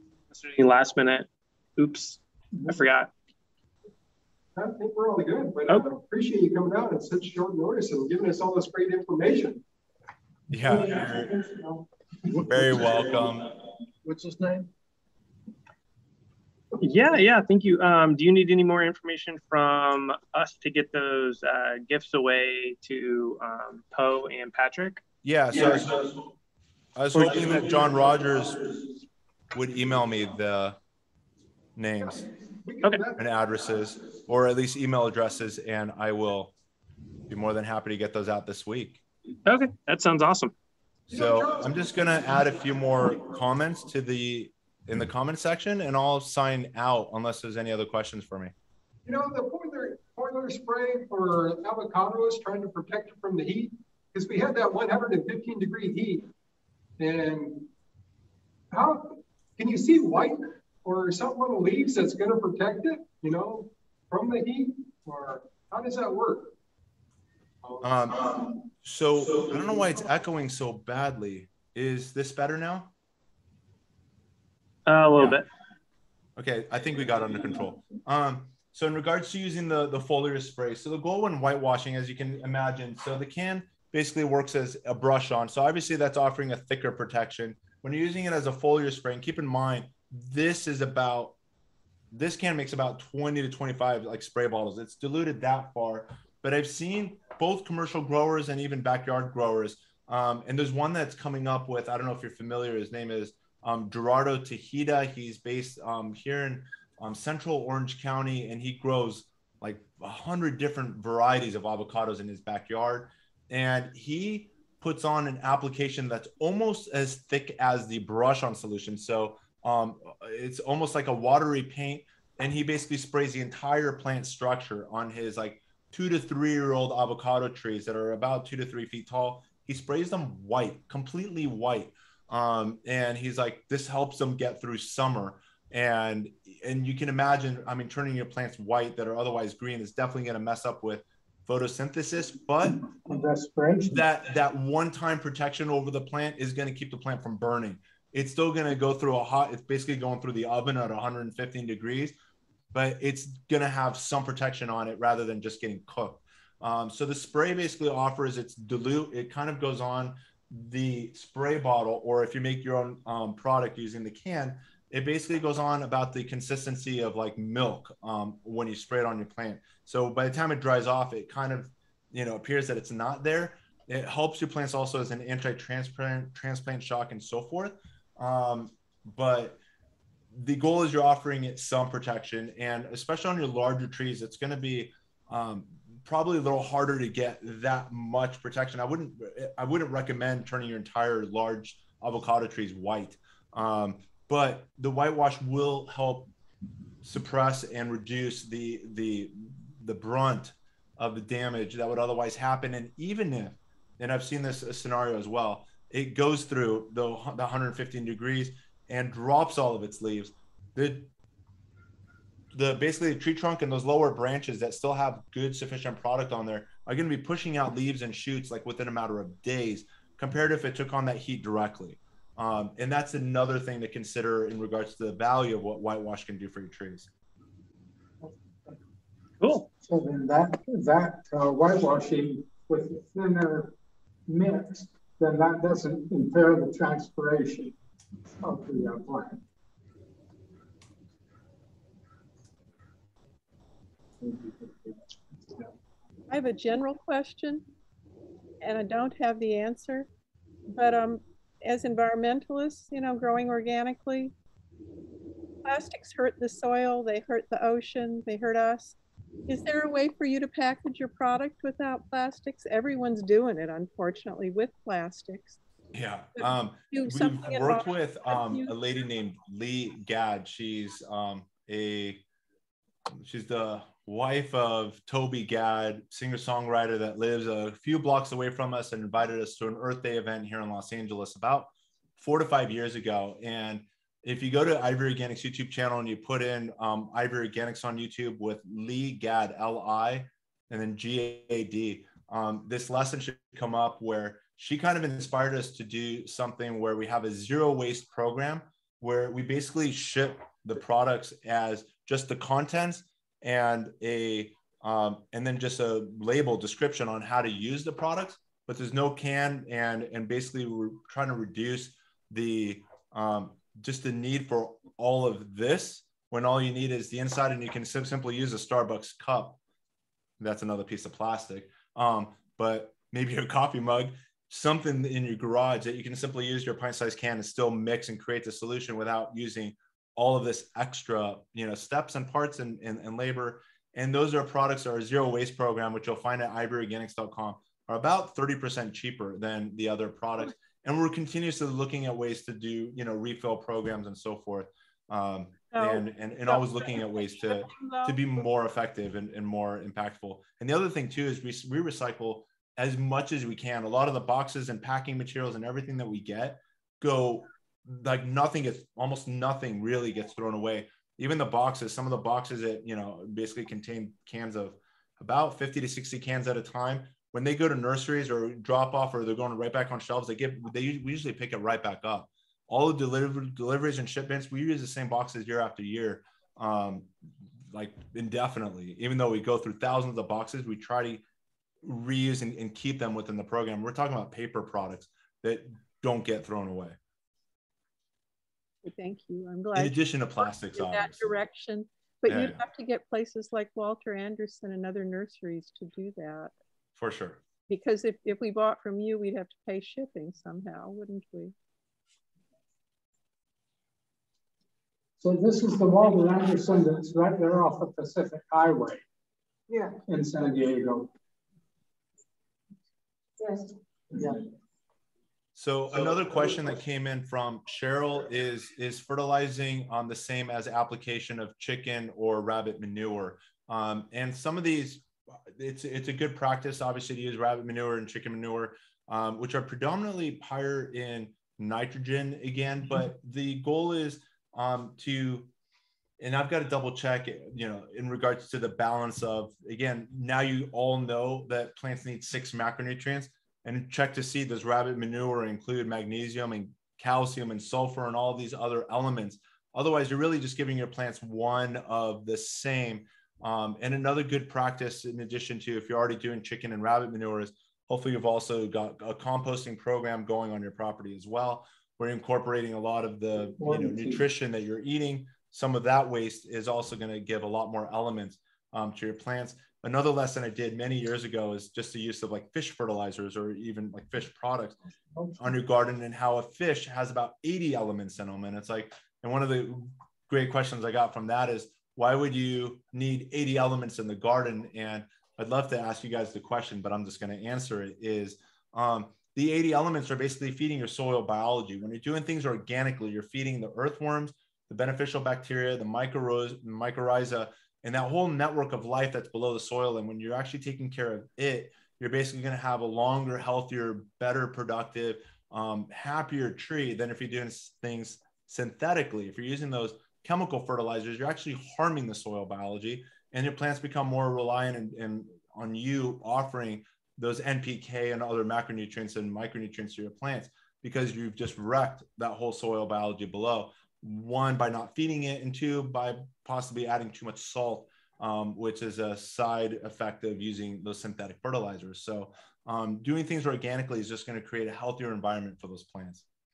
any last minute? Oops, I forgot. I think we're all good, but I oh. appreciate you coming out at such short notice and giving us all this great information. Yeah, very welcome. What's his name? Yeah, yeah, thank you. Um, do you need any more information from us to get those uh, gifts away to um, Poe and Patrick? Yeah, so, yeah. so I was hoping that John Rogers would email me the names okay. and addresses, or at least email addresses, and I will be more than happy to get those out this week. Okay, that sounds awesome. So I'm just gonna add a few more comments to the in the comment section, and I'll sign out unless there's any other questions for me. You know, the foliar, foliar spray for avocados trying to protect it from the heat, because we had that 115 degree heat and how can you see white or something on the leaves that's going to protect it, you know, from the heat? Or how does that work? Um, so I don't know why it's echoing so badly. Is this better now? Uh, a little Yeah. bit. Okay, I think we got under control. Um, so in regards to using the the foliar spray, so the goal when whitewashing, as you can imagine, so the can basically works as a brush on. So obviously that's offering a thicker protection. When you're using it as a foliar spray, and keep in mind this is about this can makes about 20 to 25 like spray bottles. It's diluted that far, but I've seen both commercial growers and even backyard growers. Um, and there's one that's coming up with I don't know if you're familiar. His name is um, Gerardo Tejeda. He's based um, here in um, Central Orange County, and he grows like a hundred different varieties of avocados in his backyard. And he puts on an application that's almost as thick as the brush-on solution. So um, it's almost like a watery paint, and he basically sprays the entire plant structure on his like two to three year old avocado trees that are about two to three feet tall. He sprays them white, completely white um, and he's like this helps them get through summer and and you can imagine i mean turning your plants white that are otherwise green is definitely going to mess up with photosynthesis but that that one time protection over the plant is going to keep the plant from burning. It's still going to go through a hot it's basically going through the oven at 115 degrees but it's going to have some protection on it rather than just getting cooked. Um, so the spray basically offers it's dilute it kind of goes on the spray bottle or if you make your own um, product using the can it basically goes on about the consistency of like milk um, when you spray it on your plant. So by the time it dries off it kind of you know appears that it's not there. It helps your plants also as an anti-transplant transplant shock and so forth. Um, but the goal is you're offering it some protection and especially on your larger trees it's going to be um, probably a little harder to get that much protection. I wouldn't i wouldn't recommend turning your entire large avocado trees white. Um, but the whitewash will help suppress and reduce the the the brunt of the damage that would otherwise happen. And even if and i've seen this scenario as well it goes through the, the 115 degrees and drops all of its leaves. The the basically the tree trunk and those lower branches that still have good sufficient product on there are going to be pushing out leaves and shoots like within a matter of days compared to if it took on that heat directly um, and that's another thing to consider in regards to the value of what whitewash can do for your trees Cool. So then that, that uh, whitewashing with the thinner mix, then that doesn't impair the transpiration of the uh, plant. I have a general question and I don't have the answer. But um, as environmentalists, you know, growing organically, plastics hurt the soil, they hurt the ocean, they hurt us. Is there a way for you to package your product without plastics? Everyone's doing it, unfortunately, with plastics. yeah um, we've worked with um, a lady named lee Gad she's um, a she's the wife of toby Gad singer songwriter that lives a few blocks away from us and invited us to an earth day event here in los angeles about four to five years ago. And if you go to IV Organics youtube channel and you put in um, IV Organics on youtube with lee Gad l-i and then g-a-d um, this lesson should come up where she kind of inspired us to do something where we have a zero waste program where we basically ship the products as just the contents and a um, and then just a label description on how to use the products but there's no can and and basically we're trying to reduce the um, just the need for all of this when all you need is the inside and you can sim- simply use a starbucks cup. That's another piece of plastic. Um, but maybe a coffee mug something in your garage that you can simply use your pint sized can and still mix and create the solution without using all of this extra you know steps and parts and, and, and labor and those are products that are zero waste program which you'll find at ivorganics.com are about 30% cheaper than the other products and we're continuously looking at ways to do you know refill programs and so forth um, So- and, and and always looking at ways to to be more effective and, and more impactful. And the other thing too is we, we recycle as much as we can. A lot of the boxes and packing materials and everything that we get go like nothing gets almost nothing really gets thrown away. Even the boxes, some of the boxes that you know basically contain cans of about 50 to 60 cans at a time. When they go to nurseries or drop off or they're going right back on shelves, they get they we usually pick it right back up. All the deliver, deliveries and shipments, we use the same boxes year after year, um, like indefinitely. Even though we go through thousands of boxes, we try to reuse and, and keep them within the program. We're talking about paper products that don't get thrown away. Thank you. I'm glad. In addition to plastics, in that obviously. direction. But Yeah, you'd yeah. have to get places like Walter Andersen and other nurseries to do that. for sure. Because if, if we bought from you, we'd have to pay shipping somehow, wouldn't we? So this is the Walter Andersen that's right there off the Pacific Highway Yeah, in San Diego. yes. Yeah. So another question that came in from Cheryl is, is fertilizing on the same as application of chicken or rabbit manure? Um, and some of these, it's, it's a good practice, obviously, to use rabbit manure and chicken manure, um, which are predominantly higher in nitrogen again, but the goal is um, to, and I've got to double check, you know, in regards to the balance of, again, now you all know that plants need six macronutrients and check to see does rabbit manure include magnesium and calcium and sulfur and all these other elements. Otherwise, you're really just giving your plants one of the same. Um, and another good practice, in addition to if you're already doing chicken and rabbit manure, is hopefully you've also got a composting program going on your property as well. We're incorporating a lot of the you know, nutrition that you're eating. Some of that waste is also going to give a lot more elements um, to your plants another lesson I did many years ago is just the use of like fish fertilizers or even like fish products on your garden and how a fish has about 80 elements in them. And it's like, and one of the great questions I got from that is why would you need 80 elements in the garden? And I'd love to ask you guys the question, but I'm just going to answer it is um, the 80 elements are basically feeding your soil biology. When you're doing things organically, you're feeding the earthworms, the beneficial bacteria, the mycorrhiza, mycorrhiza, and that whole network of life that's below the soil. And when you're actually taking care of it, you're basically going to have a longer, healthier, better productive, um, happier tree than if you're doing things synthetically. If you're using those chemical fertilizers, you're actually harming the soil biology, and your plants become more reliant and, and on you offering those NPK and other macronutrients and micronutrients to your plants because you've just wrecked that whole soil biology below. One, by not feeding it, and two, by possibly adding too much salt, um, which is a side effect of using those synthetic fertilizers. So, um, doing things organically is just going to create a healthier environment for those plants.